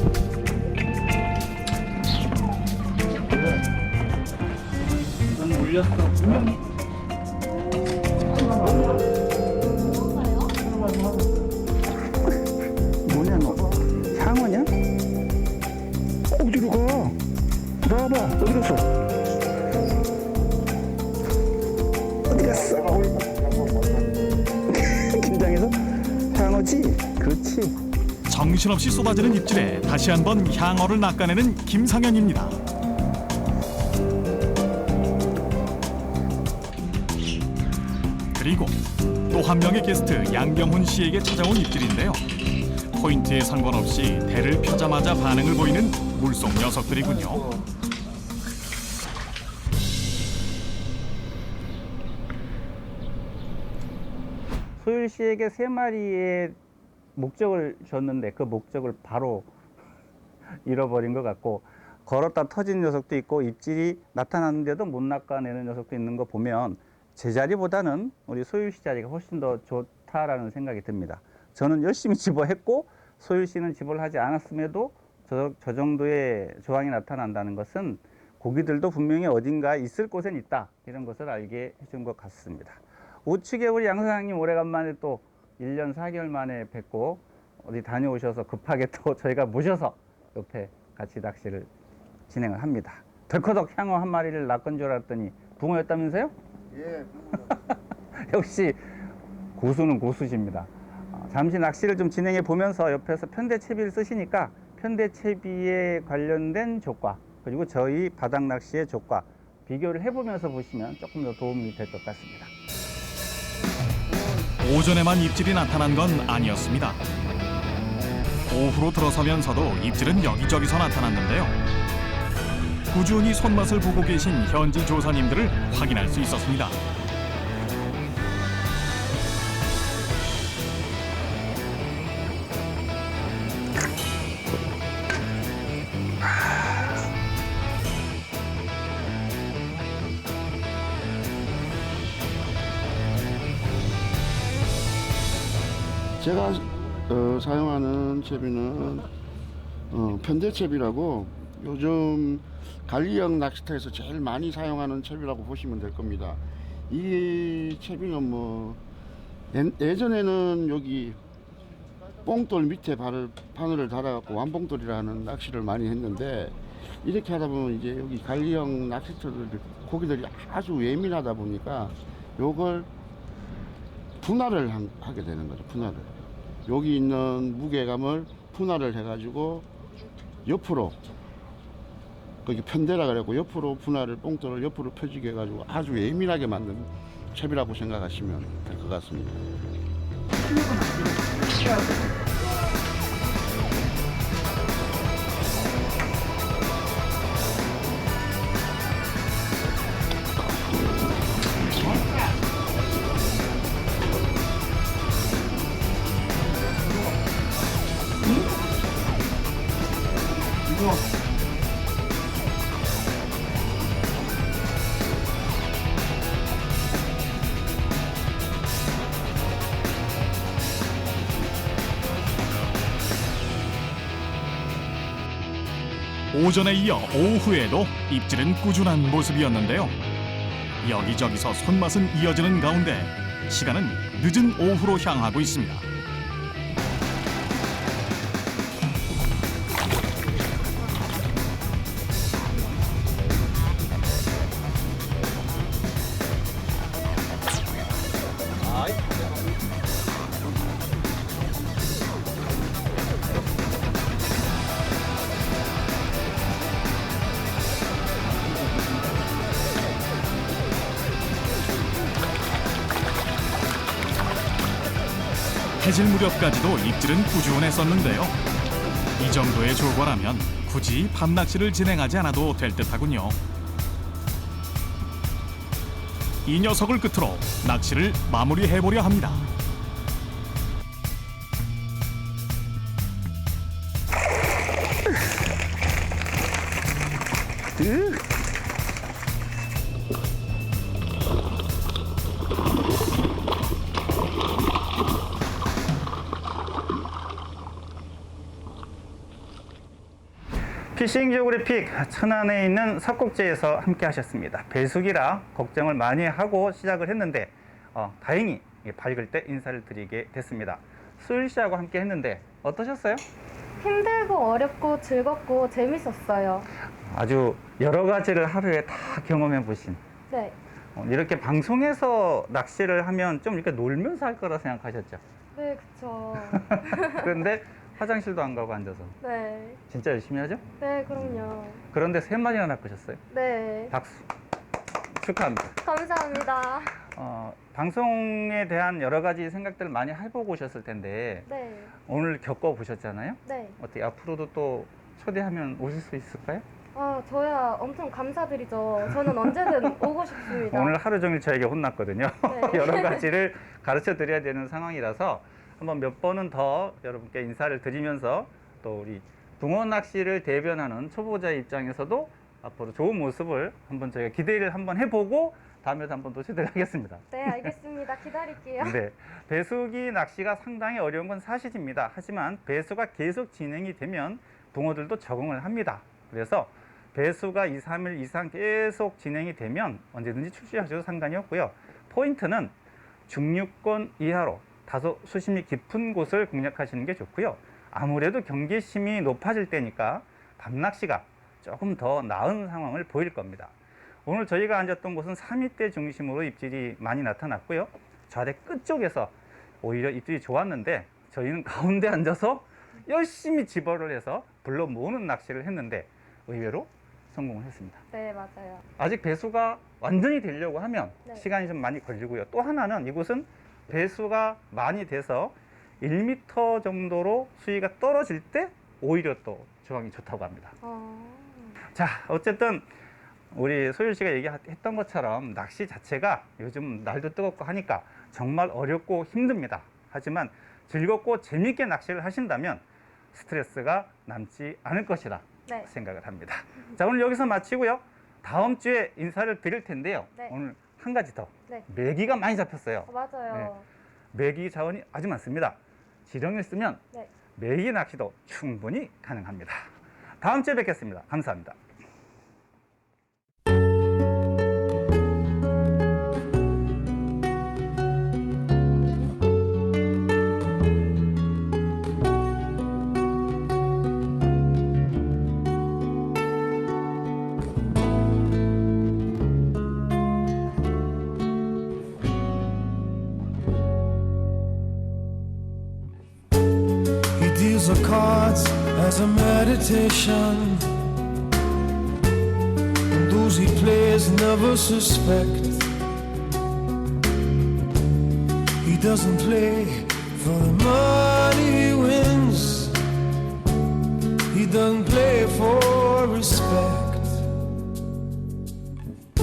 뭐냐 너? 향어냐? 어디로 가? 나와봐. 어디 갔어? 어디 갔어? 긴장해서? 향어지? 그렇지. 정신없이 쏟아지는 입질에 다시 한번 향어를 낚아내는 김상현입니다. 또 한 명의 게스트 양경훈 씨에게 찾아온 입질인데요. 포인트에 상관없이 대를 펴자마자 반응을 보이는 물속 녀석들이군요. 소율 씨에게 세 마리의 목적을 줬는데 그 목적을 바로 잃어버린 것 같고 걸었다 터진 녀석도 있고 입질이 나타났는데도 못 낚아내는 녀석도 있는 거 보면 제자리보다는 우리 소율 씨 자리가 훨씬 더 좋다라는 생각이 듭니다. 저는 열심히 집어했고 소율 씨는 집어를 하지 않았음에도 저, 저 정도의 조항이 나타난다는 것은 고기들도 분명히 어딘가 있을 곳엔 있다 이런 것을 알게 해준 것 같습니다. 우측에 우리 양 사장님 오래간만에 또 1년 4개월 만에 뵙고 어디 다녀오셔서 급하게 또 저희가 모셔서 옆에 같이 낚시를 진행을 합니다. 덜커덕 향어 한 마리를 낚은 줄 알았더니 붕어였다면서요? 예, 역시 고수는 고수십니다. 어, 잠시 낚시를 좀 진행해 보면서 옆에서 편대채비를 쓰시니까 편대채비에 관련된 조과 그리고 저희 바닥 낚시의 조과 비교를 해보면서 보시면 조금 더 도움이 될 것 같습니다. 오전에만 입질이 나타난 건 아니었습니다. 오후로 들어서면서도 입질은 여기저기서 나타났는데요. 꾸준히 손맛을 보고 계신 현지 조사님들을 확인할 수 있었습니다. 제가 어, 사용하는 채비는 어, 편대채비라고 요즘 관리형 낚시터에서 제일 많이 사용하는 채비라고 보시면 될 겁니다. 이 채비는 뭐 예- 예전에는 여기 뽕돌 밑에 발을, 바늘을 달아갖고 완봉돌이라는 낚시를 많이 했는데 이렇게 하다 보면 이제 여기 관리형 낚시터들 고기들이 아주 예민하다 보니까 요걸 분할을 한- 하게 되는 거죠. 분할을. 여기 있는 무게감을 분할을 해가지고 옆으로 거기 편대라 그래고 옆으로 분할을 뽕돌을 옆으로 펴지게 해가지고 아주 예민하게 만든 채비라고 생각하시면 될 것 같습니다. 오전에 이어 오후에도 입질은 꾸준한 모습이었는데요. 여기저기서 손맛은 이어지는 가운데 시간은 늦은 오후로 향하고 있습니다. 해질 무렵까지도 입질은 꾸준했었는데요. 이 정도의 조과라면 굳이 밤낚시를 진행하지 않아도 될 듯하군요. 이 녀석을 끝으로 낚시를 마무리해보려 합니다. 으. 피싱 지오그래픽 천안에 있는 석곡제에서 함께 하셨습니다. 배숙이라 걱정을 많이 하고 시작을 했는데 어, 다행히 밝을 때 인사를 드리게 됐습니다. 수일 씨하고 함께 했는데 어떠셨어요? 힘들고 어렵고 즐겁고 재밌었어요. 아주 여러 가지를 하루에 다 경험해 보신 네. 어, 이렇게 방송에서 낚시를 하면 좀 이렇게 놀면서 할 거라 생각하셨죠. 네, 그쵸. 그런데 화장실도 안 가고 앉아서 네. 진짜 열심히 하죠. 네, 그럼요. 그런데 세 마리나 낚으셨어요. 네. 박수 축하합니다. 감사합니다. 어, 방송에 대한 여러 가지 생각들 을 많이 해보고 오셨을 텐데 네. 오늘 겪어 보셨잖아요. 네. 어떻게 앞으로도 또 초대하면 오실 수 있을까요? 아, 저야 엄청 감사드리죠. 저는 언제든 오고 싶습니다. 오늘 하루 종일 저에게 혼났거든요. 네. 여러 가지를 가르쳐 드려야 되는 상황이라서 한번 몇 번은 더 여러분께 인사를 드리면서 또 우리 붕어 낚시를 대변하는 초보자 입장에서도 앞으로 좋은 모습을 한번 저희가 기대를 한번 해보고 다음에도 한번 또 초대를 하겠습니다. 네, 알겠습니다. 기다릴게요. 네, 배수기 낚시가 상당히 어려운 건 사실입니다. 하지만 배수가 계속 진행이 되면 붕어들도 적응을 합니다. 그래서 배수가 2, 3일 이상 계속 진행이 되면 언제든지 출시하셔도 상관이 없고요. 포인트는 중류권 이하로 다소 수심이 깊은 곳을 공략하시는 게 좋고요. 아무래도 경계심이 높아질 때니까 밤낚시가 조금 더 나은 상황을 보일 겁니다. 오늘 저희가 앉았던 곳은 3위대 중심으로 입질이 많이 나타났고요. 좌대 끝쪽에서 오히려 입질이 좋았는데 저희는 가운데 앉아서 열심히 집어를 해서 불러 모으는 낚시를 했는데 의외로 성공을 했습니다. 네, 맞아요. 아직 배수가 완전히 되려고 하면 네. 시간이 좀 많이 걸리고요. 또 하나는 이곳은 배수가 많이 돼서 1m 정도로 수위가 떨어질 때 오히려 또 조항이 좋다고 합니다. 어... 자, 어쨌든 우리 소율 씨가 얘기했던 것처럼 낚시 자체가 요즘 날도 뜨겁고 하니까 정말 어렵고 힘듭니다. 하지만 즐겁고 재밌게 낚시를 하신다면 스트레스가 남지 않을 것이라 네. 생각을 합니다. 자, 오늘 여기서 마치고요. 다음 주에 인사를 드릴 텐데요. 네. 오늘 한 가지 더. 네. 메기가 많이 잡혔어요. 어, 맞아요. 메기 자원이 아주 많습니다. 지렁이를 쓰면 네. 메기 낚시도 충분히 가능합니다. 다음 주에 뵙겠습니다. 감사합니다. As a meditation. And those he plays never suspect. He doesn't play for the money he wins. He doesn't play for respect.